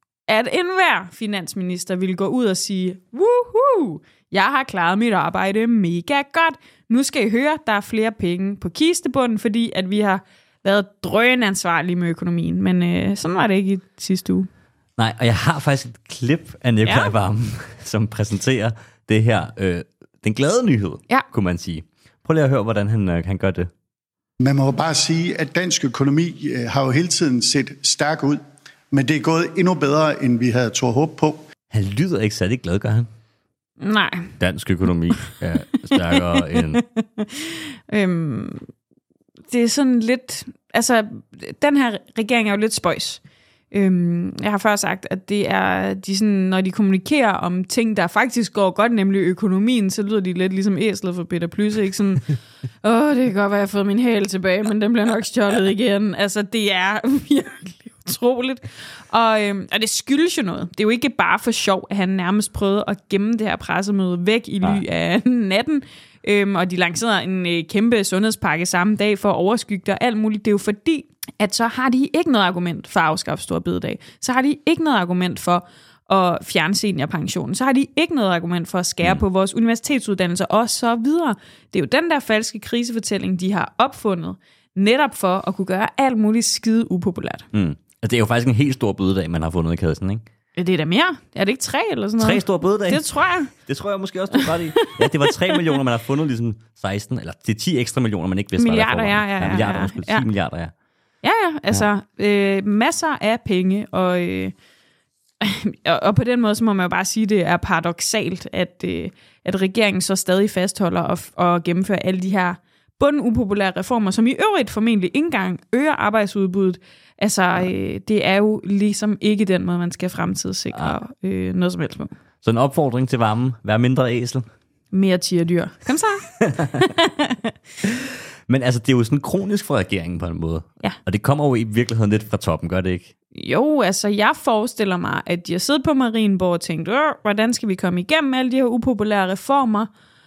at enhver finansminister ville gå ud og sige, woohoo, jeg har klaret mit arbejde mega godt. Nu skal I høre, der er flere penge på kistebunden, fordi at vi har været drønansvarlige med økonomien. Men øh, sådan var det ikke i sidste uge. Nej, og jeg har faktisk et klip af Nikolaj Ja. ja. Vammen, som præsenterer det her, øh, den glade nyhed, Ja. kunne man sige. Prøv lige at høre, hvordan han, øh, han gør det. Man må jo bare sige, at dansk økonomi øh, har jo hele tiden set stærk ud, men det er gået endnu bedre, end vi havde tror håb på. Han lyder ikke særlig glad, gør han? Nej, Dansk økonomi er stærkere end... øhm, det er sådan lidt... Altså, den her regering er jo lidt spøjs. Øhm, jeg har før sagt, at det er, de sådan, når de kommunikerer om ting, der faktisk går godt, nemlig økonomien, så lyder de lidt ligesom æslet for Peter Plys, ikke? Sådan, åh, det kan godt være, jeg har fået min hæl tilbage, men den bliver nok stjålet igen. Altså, det er virkelig utroligt. Og, øhm, og det skyldes jo noget. Det er jo ikke bare for sjov, at han nærmest prøvede at gemme det her pressemøde væk i ly af natten. Øhm, og de lancerede en øh, kæmpe sundhedspakke samme dag for at overskygge det og alt muligt. Det er jo fordi, at så har de ikke noget argument for at afskaffe stor bededag. Så har de ikke noget argument for at fjerne seniorpensionen. Så har de ikke noget argument for at skære mm. på vores universitetsuddannelser og så videre. Det er jo den der falske krisefortælling, de har opfundet, netop for at kunne gøre alt muligt skide upopulært. Mm. Mm. Og det er jo faktisk en helt stor bødedag, man har fundet i kassen, ikke? Det er da mere. Er det ikke tre eller sådan Tre noget? store bødedage. Det tror jeg. Det tror jeg måske også, du har ret i. Ja, det var 3 millioner, man har fundet ligesom 16, eller det er 10 ekstra millioner, man ikke vidste, var der i Milliarder, forvejen. ja, ja, ja, milliarder, ja. undskyld, 10 Ja. milliarder, ja. Ja, ja, altså øh, masser af penge, og, øh, og, og på den måde, så må man jo bare sige, at det er paradoxalt, at, øh, at regeringen så stadig fastholder og, og gennemfører alle de her bundupopulære reformer, som i øvrigt formentlig ikke engang øger arbejdsudbuddet. Altså, øh, det er jo ligesom ikke den måde, man skal fremtidssikre øh, noget som helst på. Så en opfordring til varmen, vær mindre æsel. Mere tierdyr. Kom så. Men altså, det er jo sådan kronisk for regeringen på en måde. Ja. Og det kommer jo i virkeligheden lidt fra toppen, gør det ikke? Jo, altså jeg forestiller mig, at de har siddet på Marienborg og tænkt, "Åh, hvordan skal vi komme igennem alle de her upopulære reformer?